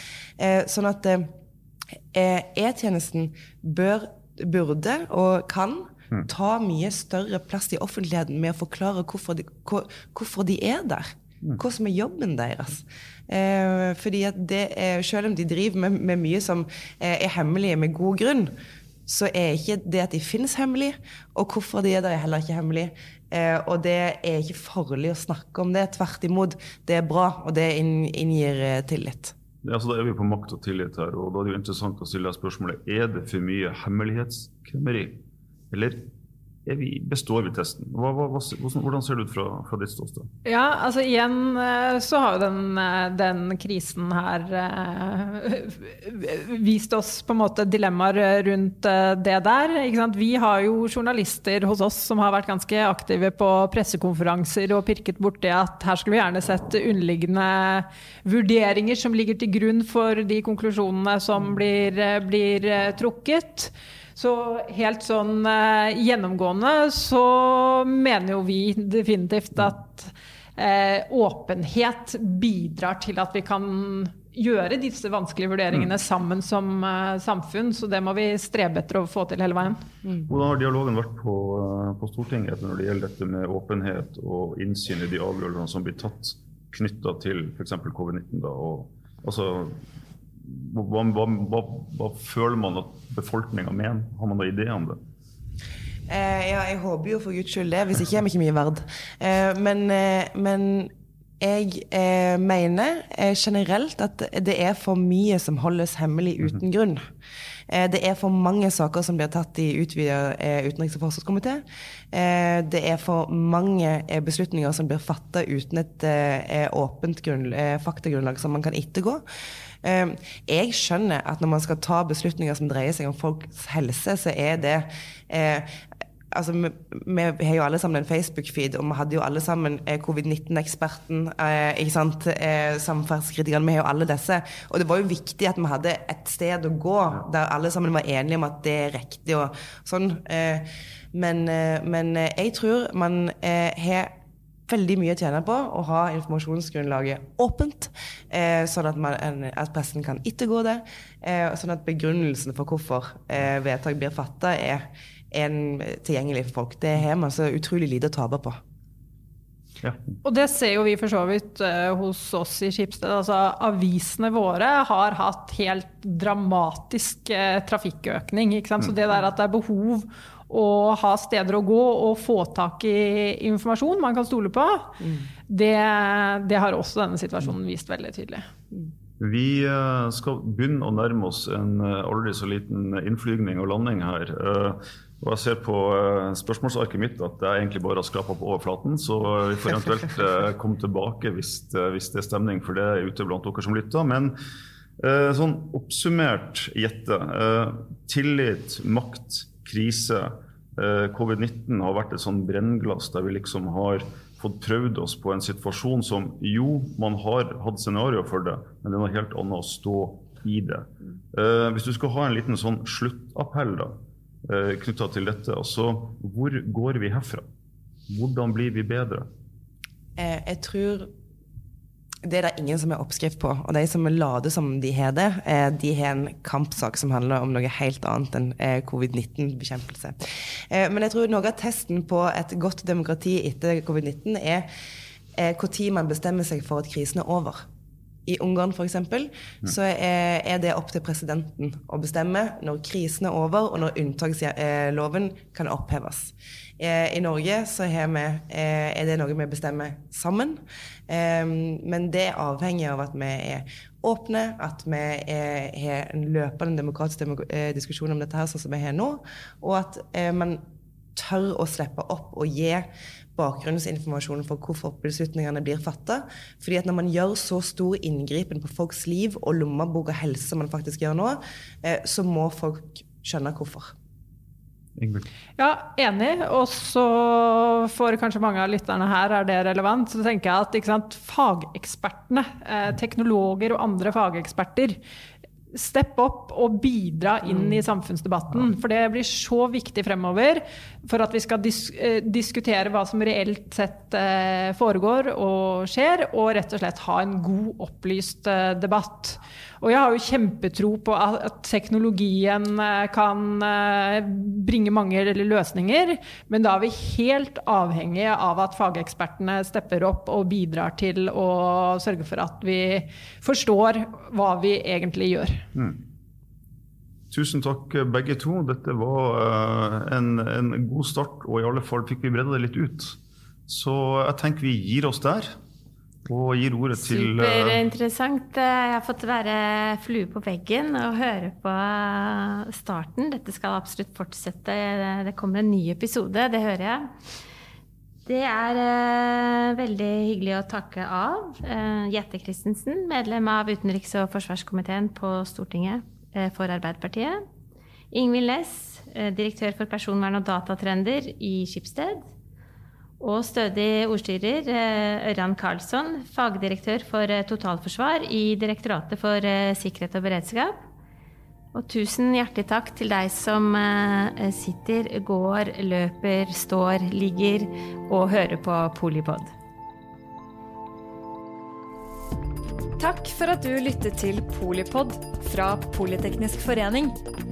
Sånn at E-tjenesten bør, burde og kan mm. ta mye større plass i offentligheten med å forklare hvorfor de, hvorfor de er der. Mm. Hva som er jobben deres. Eh, fordi at det er, Selv om de driver med, med mye som eh, er hemmelig med god grunn, så er ikke det at de finnes hemmelig, og hvorfor de er der, er heller ikke hemmelig. Eh, og det er ikke farlig å snakke om det. Tvert imot, det er bra, og det inngir eh, tillit. Ja, så Da er vi på makt og tillit her, og da er det jo interessant å stille spørsmålet er det for mye hemmelighetskremmeri. Eller består vi testen. Hva, hva, hvordan ser det ut fra, fra ditt ståsted? Ja, altså igjen eh, så har jo den, eh, den, krisen her eh, vist oss på en måte dilemmaer rundt det der. Vi har jo journalister hos oss som har vært ganske aktive på pressekonferanser og pirket borti at her skulle vi gjerne sett underliggende vurderinger som ligger til grunn for de konklusjonene som blir, blir trukket. Så helt sånn eh, gjennomgående så mener jo vi definitivt at eh, åpenhet bidrar til at vi kan gjøre disse vanskelige vurderingene mm. sammen som eh, samfunn. Så det må vi strebe etter å få til hele veien. Mm. Hvordan har dialogen vært på, uh, på, Stortinget når det gjelder dette med åpenhet og innsyn i de avgjørelsene som blir tatt knytta til f.eks. covid-19? Altså, hva, hva, hva, hva, føler man at befolkninga mener? Har man noen idé om det? Eh, ja, jeg håper jo for guds skyld det, hvis ikke er vi ikke mye verd. Eh, men, eh, men, jeg eh, mener eh, generelt at det er for mye som holdes hemmelig uten -hmm. grunn. Eh, det er for mange saker som blir tatt i utvida utenriks- og forsvarskomité. Det er for mange beslutninger som blir fatta uten et åpent faktagrunnlag som man kan ettergå. Jeg skjønner at når man skal ta beslutninger som dreier seg om folks helse, så er det eh, altså, vi, vi, har jo alle sammen en Facebook-feed, og vi hadde jo alle sammen eh, covid-19-eksperten. Eh, ikke sant? Eh. Vi har jo alle disse. Og det var jo viktig at vi hadde et sted å gå der alle sammen var enige om at det er riktig og sånn. Eh, men, men jeg tror man har veldig mye å tjene på å ha informasjonsgrunnlaget åpent, sånn at, man, at, pressen kan ettergå det. Sånn at begrunnelsen for hvorfor vedtak blir fatta, er tilgjengelig for folk. Det har man så utrolig lite å tape på. Ja. Og det ser jo vi for så vidt uh, hos oss i Skipsted. Altså, avisene våre har hatt helt dramatisk uh, trafikkøkning. Så mm. det der at det er behov å ha steder å gå og få tak i informasjon man kan stole på, mm. det, det, har også denne situasjonen vist veldig tydelig. Vi uh, skal begynne å nærme oss en eh, aldri så liten innflygning og landing her. Eh, og jeg ser på spørsmålsarket mitt at jeg egentlig bare har skrapa på overflaten, så vi får eventuelt komme tilbake hvis, hvis, det er stemning for det ute blant dere som lytter. Men sånn oppsummert, Jette. Tillit, makt, krise. Eh, Covid-19 har vært et sånn brennglass der vi liksom har fått prøvd oss på en situasjon som jo, man har hatt scenario for det, men det er noe helt annet å stå i det. Eh, hvis du skal ha en liten sånn sluttappell da, eh, knytta til dette, altså hvor går vi herfra? Hvordan blir vi bedre? Jeg tror det er det ingen som har oppskrift på. Og de som later som de har det, eh, de har en kampsak som handler om noe helt annet enn eh, covid-19-bekjempelse. Eh, men jeg tror noe av testen på et godt demokrati etter covid-19 er når man bestemmer seg for at krisen er over. I Ungarn f.eks. så er, er det opp til presidenten å bestemme når krisen er over, og når unntaksloven kan oppheves. Eh, I Norge så vi, eh, er det noe vi bestemmer sammen. Eh, men det er avhengig av at vi er åpne, at vi har en løpende demokratisk diskusjon om dette her, sånn som vi har nå, og at man tør å slippe opp og gi bakgrunnsinformasjon for hvorfor beslutningene blir fatta. Fordi at når man gjør så stor inngripen på folks liv og lommebok og helse som man faktisk gjør nå, eh, så må folk skjønne hvorfor. Ingrid. Ja, enig. Og så for kanskje mange av lytterne her er det relevant. Så tenker jeg at sant, fagekspertene, eh, teknologer og andre fageksperter, steppe opp og bidra inn i samfunnsdebatten. For det blir så viktig fremover for at vi skal dis eh, diskutere hva som reelt sett eh, foregår og skjer, og rett og slett ha en god, opplyst eh, debatt. Og jeg har jo kjempetro på at teknologien kan bringe mange løsninger, men da er vi helt avhengige av at fagekspertene stepper opp og bidrar til å sørge for at vi forstår hva vi egentlig gjør. Mm. Tusen takk begge to. Dette var uh, en, en, god start, og i alle fall fikk vi bredda det litt ut. Så jeg tenker vi gir oss der. Og gir ordet til uh, Superinteressant. Jeg har fått være flue på veggen og høre på starten. Dette skal absolutt fortsette. Det kommer en ny episode, det hører jeg. Det er eh, veldig hyggelig å takke av eh, Jette Christensen, medlem av utenriks- og forsvarskomiteen på Stortinget eh, for Arbeiderpartiet. Ingvild Næss, direktør for personvern og datatrender i Skipsted. Og stødig ordstyrer Ørjan Karlsson, fagdirektør for totalforsvar i Direktoratet for sikkerhet og beredskap. Og tusen hjertelig takk til deg som eh, sitter, går, løper, står, ligger og hører på Polipod. Takk for at du lyttet til Polipod fra Politeknisk forening.